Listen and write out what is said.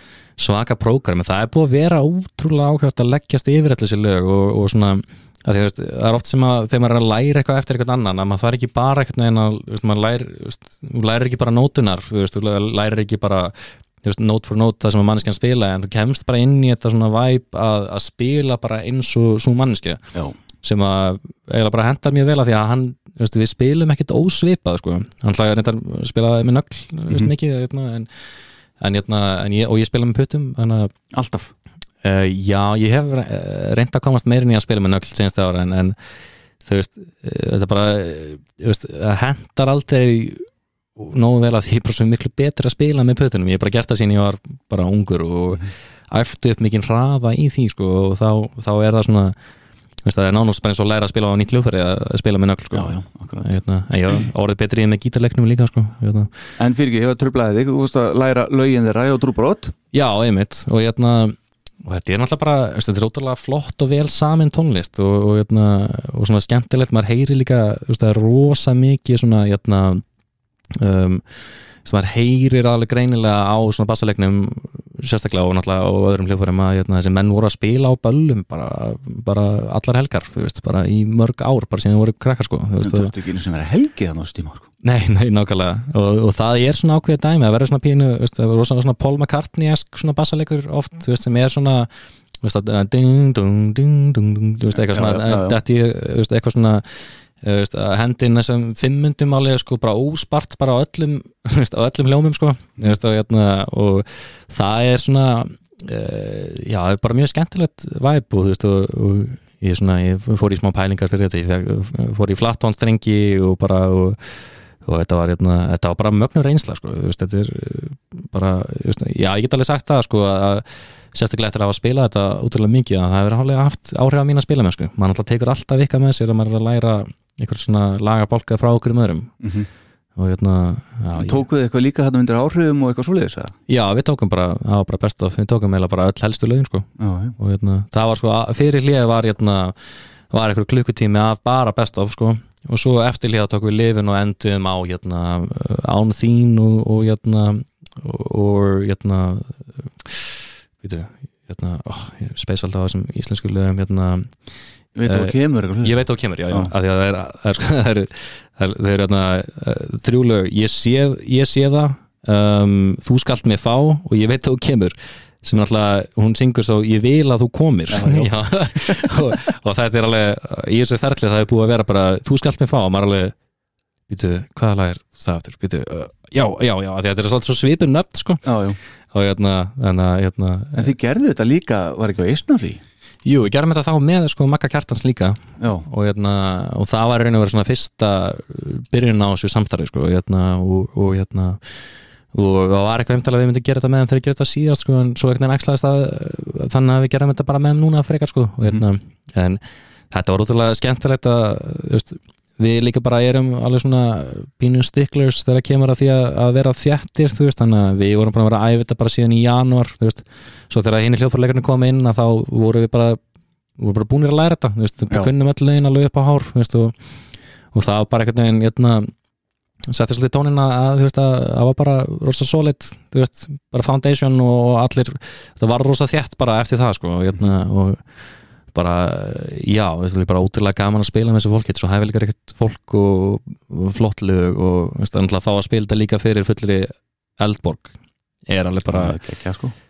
svaka prógram, það er búið að vera ótrúlega áhört að leggjast yfir allir þessi lög og, og svona, að veist, það er oft sem að þegar maður er að læra eitthvað eftir eitthvað annan að maður þarf ekki bara eitthvað en að, maður læri, lærir ekki bara nótunar, þú lærir ekki bara veist, note for note það sem að manneskjan spila en þú kemst bara inn í þetta svona væp að, að spila bara eins og svo manneskja Já, sem að eiginlega bara hendar mjög vel að því að hann, veist, við spilum ekkit ósvipað sko, hann hlaði reyndar spilaði með nögl, mm veist mikið hérna, en, en, hérna, en ég, og ég spila með að alltaf? Uh, já, ég hef uh, reynd að komast meirin í að spila með nögl senast ára en, en þú veist, uh, þetta bara veist, hendar aldrei nógu vel að ég er bara svo miklu betur að spila með puttunum, ég hef bara gert það sín ég var bara ungur og æftu upp mikinn hraða í því sko, og þá, þá er það svona veist, það er nánast bara eins og læra að spila á nýtt hljóðfæri að spila með nögl sko. Já, já, akkurat Hérna, en ég var orðið betri með gítarleiknum líka sko. hérna. En fyrir ekki, hefur tröflaðið þig, þú veist að læra lögin þeirra og trúbrót Já, einmitt og, hérna, og þetta er náttúrulega bara veist, þetta er ótrúlega flott og vel samin tónlist og, og, hérna, og svona skemmtilegt maður heyri líka, það er rosa mikið svona hérna, um, sem maður heyrir alveg greinilega á svona bassalegnum sérstaklega og náttúrulega á öðrum hljóðfærum að hérna, þessi menn voru að spila á böllum bara, bara allar helgar veist, bara í mörg ár, bara síðan voru krakkar sko, þú veist, Þú og, ert ekki einu sem vera helgið þannig á stíma sko. nei, nei, nákvæmlega og, og það er svona ákveðið dæmi að vera svona pínu, veist, það verður svona, svona Paul McCartney-esk svona bassalegur oft, þú veist, sem er svona ding, dung, ding, dung, dung, þú veist, eitthvað svona þetta veist, eitthvað svona veist, að hendin þessum fimmundum alveg sko bara óspart bara á öllum veist, á öllum hljómum sko. Veist, og, hérna, og það er svona uh, já, bara mjög skemmtilegt væp og og, og ég, svona, ég fór í smá pælingar fyrir þetta. Ég fór í flattónstrengi og bara og, þetta var, hérna, þetta var bara mögnur reynsla sko, þetta er uh, bara, já, ég get alveg sagt það sko að sérstaklega eftir að hafa spilað þetta útrúlega mikið að það hefur hálflega haft áhrif á mína spila með sko, mann alltaf tekur alltaf ykkar með sér að maður er að læra einhver svona lagabálka frá okkur um öðrum Mhm. og hérna ég, Tókuðu eitthvað líka þarna undir áhrifum og eitthvað svoleiðis eða? já, við tókum bara, það var bara best að við tókum eiginlega bara öll helstu lögin sko Já, og hérna, það var sko, fyrir hlið var hérna, var eitthvað klukkutími af bara best of sko og svo eftir hlið tókum við lifin og endum á hérna, án þín og, og hérna og, hérna veitu, hérna oh, ég speis alltaf á þessum íslensku lögum hérna, Veit þú Eh, að kemur ég veit þá kemur, já, já, Já. því að það er, það er, það er, það er, það þrjú lög, ég sé, ég sé það um, þú skalt mig fá og ég veit þá kemur. Sem alltaf, hún syngur svo ég vil að þú komir. Já, og, og þetta er alveg, í þessu ferli það er búið að vera bara, þú skalt mig fá. Og maður alveg, býtu, hvaða lag er það aftur, býtu, uh, já, já, já að þetta er svolítið svo svipur nöfn, sko. Já, já. og hérna, hérna, hérna En þið gerðu þetta líka, var ekki á Eistnafí? Jú, við gerum þetta þá með, sko, Magga Kjartans líka. Og, hérna, og það var raun og verið svona fyrsta byrjun á þessu samstarfi sko, hérna, og, og, hérna, og það var eitthvað umtalað að við myndum gera þetta með þeim þegar við gerum þetta síðast sko, en svo einhvern veginn æxlaðist að þannig að við gerum þetta bara með núna frekar sko, hérna, en þetta var útrúlega skemmtilegt að veist, við líka bara erum alveg svona pínu sticklers þegar kemur að því að, að vera þjættir þú veist, þannig að við vorum bara að vera að þetta bara síðan í janúar, þú veist, svo þegar hinn hljóðfórleikarnir kom inn að þá voru við bara voru bara búinir að læra þetta, þú veist, við kunnum öll lögin alveg upp á hár, þú veist, og, og það var bara einhvern veginn, hérna setti svolítið tónina að, þú veist, að það var bara rosa solid, þú veist, bara foundation og allir, það var rosa þjætt bara eftir það, sko, og, hérna, og bara, já, það er bara ótrúlega gaman að spila með þessu fólki, þetta er svo hæfilegar ekkert fólk og, og flott lög og, þú veist, að fá að spila þetta líka fyrir fullri Eldborg er alveg bara, ekki ekki sko.